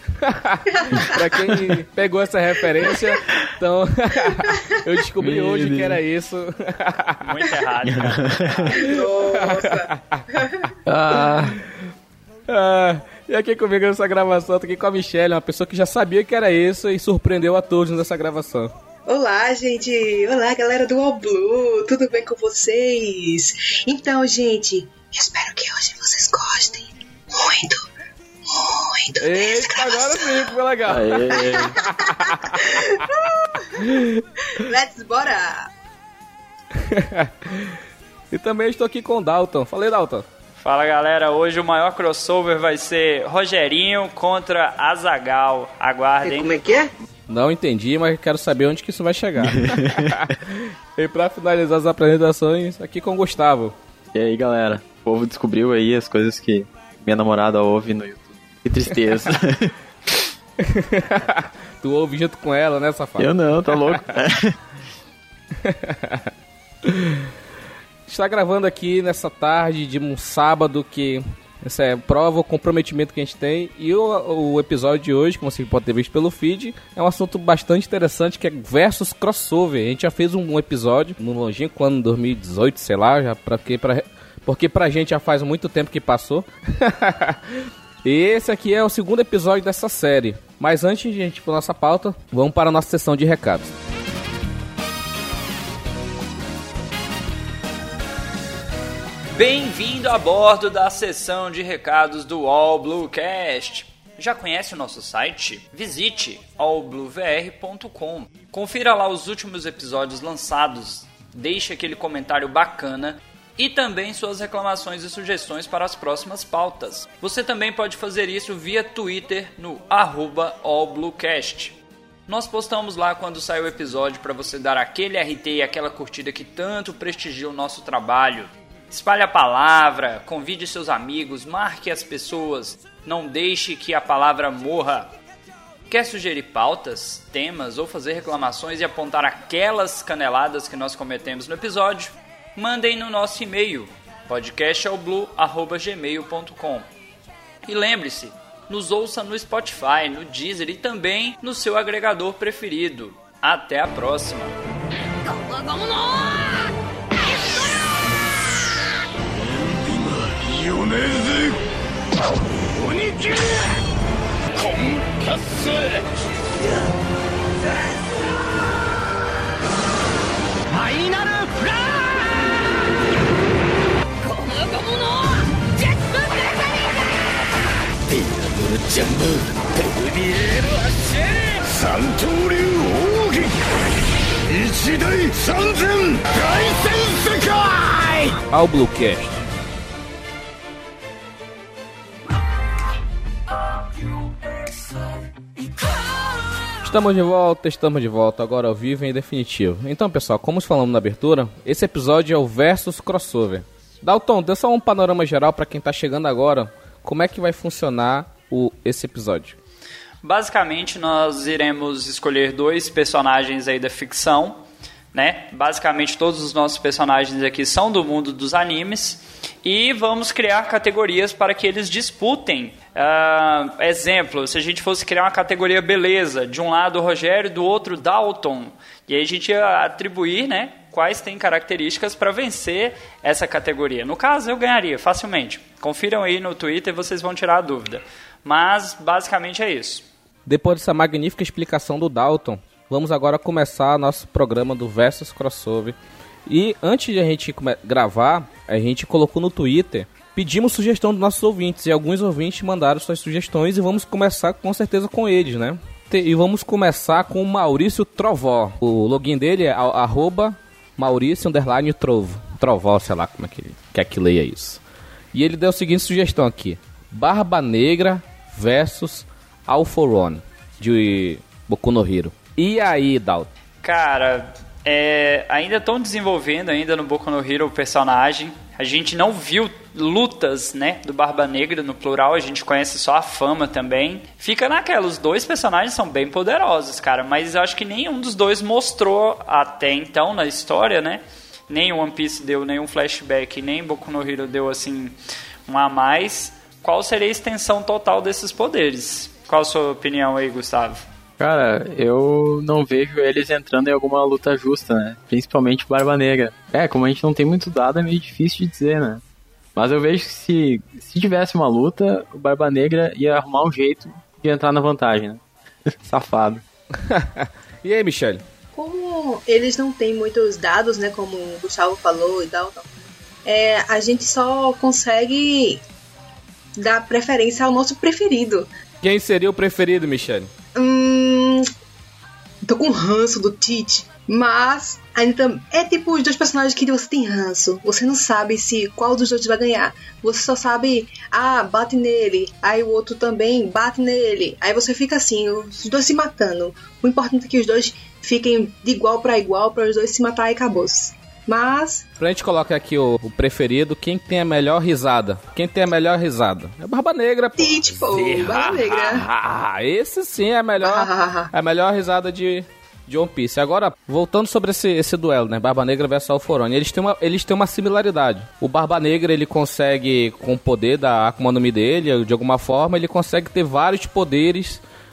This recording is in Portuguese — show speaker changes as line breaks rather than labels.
pra quem pegou essa referência, então eu descobri
Meu
hoje
Deus.
que era isso.
Muito errado.
Nossa.
Ah,
Ah, e aqui comigo nessa gravação, tô aqui com a Michelle, uma pessoa que já sabia que era isso e surpreendeu a todos nessa gravação.
Olá, gente! Olá, galera do All Blue! Tudo bem com vocês? Então, gente, espero que hoje vocês gostem muito, muito dessa
Eita, agora sim, ficou legal.
Let's bora!
E também estou aqui com o Dalton. Falei, Dalton.
Fala galera, hoje o maior crossover vai ser Rogerinho contra Azagal. Aguardem.
Como é que é?
Não entendi, mas quero saber onde que isso vai chegar. e pra finalizar as apresentações, aqui com o Gustavo.
E aí, galera? O povo descobriu aí as coisas que minha namorada ouve no YouTube. Que tristeza.
tu ouve junto com ela, né, safado?
Eu não, tá louco?
Está gravando aqui nessa tarde de um sábado que essa é prova o comprometimento que a gente tem. E o, o episódio de hoje, como você pode ter visto pelo feed, é um assunto bastante interessante que é versus crossover. A gente já fez um, episódio no longínquo ano 2018, sei lá, já pra, porque, pra, porque pra gente já faz muito tempo que passou. E esse aqui é o segundo episódio dessa série. Mas antes de a gente ir para nossa pauta, vamos para a nossa sessão de recados.
Bem-vindo a bordo da sessão de recados do All Bluecast. Já conhece o nosso site? Visite allbluevr.com. Confira lá os últimos episódios lançados, deixe aquele comentário bacana e também suas reclamações e sugestões para as próximas pautas. Você também pode fazer isso via Twitter no allbluecast. Nós postamos lá quando sai o episódio para você dar aquele RT e aquela curtida que tanto prestigia o nosso trabalho. Espalhe a palavra, convide seus amigos, marque as pessoas, não deixe que a palavra morra. Quer sugerir pautas, temas ou fazer reclamações e apontar aquelas caneladas que nós cometemos no episódio? Mandem no nosso e-mail podcastalblue@gmail.com. E lembre-se, nos ouça no Spotify, no Deezer e também no seu agregador preferido. Até a próxima.
米津鬼切れコンパスファイナルフラーこの子のジェットネザリーディアブルジャンブペルリエールアッシェ三刀流奥義一大三千大戦世界
ao Bluecast. Estamos de volta, estamos de volta, agora ao vivo em definitivo. Então, pessoal, como falamos na abertura, esse episódio é o Versus Crossover. Dalton, dê só um panorama geral para quem tá chegando agora, como é que vai funcionar o, esse episódio.
Basicamente, nós iremos escolher dois personagens aí da ficção, né? Basicamente, todos os nossos personagens aqui são do mundo dos animes e vamos criar categorias para que eles disputem. Ah, exemplo, se a gente fosse criar uma categoria beleza, de um lado Rogério, do outro Dalton, e aí a gente ia atribuir, né? Quais têm características para vencer essa categoria. No caso, eu ganharia facilmente. Confiram aí no Twitter e vocês vão tirar a dúvida. Mas basicamente é isso.
Depois dessa magnífica explicação do Dalton, vamos agora começar nosso programa do Versus Crossover. E antes de a gente gravar, a gente colocou no Twitter, pedimos sugestão dos nossos ouvintes, e alguns ouvintes mandaram suas sugestões, e vamos começar com certeza com eles, né? E vamos começar com o Maurício Trovó. O login dele é arroba Maurício underline Trovo. Trovó, sei lá como é que, quer que leia isso. E ele deu a seguinte sugestão aqui: Barba Negra versus Alforon de Boku no Hero. E aí, Dalton?
Cara, é, ainda estão desenvolvendo ainda no Boku no Hero o personagem. A gente não viu lutas, né, do Barba Negra no plural, a gente conhece só a fama também. Fica naquela, os dois personagens são bem poderosos, cara, mas eu acho que nenhum dos dois mostrou até então na história, né? Nem One Piece deu nenhum flashback, nem Boku no Hero deu assim um a mais. Qual seria a extensão total desses poderes? Qual a sua opinião aí, Gustavo?
Cara, eu não vejo eles entrando em alguma luta justa, né? Principalmente Barba Negra. É, como a gente não tem muito dado, é meio difícil de dizer, né? Mas eu vejo que se, se tivesse uma luta, o Barba Negra ia arrumar um jeito de entrar na vantagem, né? Safado.
e aí, Michelle?
Como eles não têm muitos dados, né? Como o Gustavo falou e tal, tal é, a gente só consegue dar preferência ao nosso preferido.
Quem seria o preferido, Michelle?
Hum, tô com ranço do Tite, mas ainda é tipo os dois personagens que você tem ranço. Você não sabe se qual dos dois vai ganhar. Você só sabe, ah, bate nele. Aí o outro também bate nele. Aí você fica assim, os dois se matando. O importante é que os dois fiquem de igual para igual para os dois se matar e acabou. -se. Mas.
Pra gente colocar aqui o, o, preferido, quem tem a melhor risada? Quem tem a melhor risada? É Barba Negra, pô.
Tite, pô, Barba Negra.
esse sim é a melhor, é a melhor risada de, de One Piece. Agora, voltando sobre esse, esse duelo, né? Barba Negra versus Alforone. Eles têm, uma, eles têm uma similaridade. O Barba Negra, ele consegue, com o poder da Akuma no Mi dele, de alguma forma, ele consegue ter vários poderes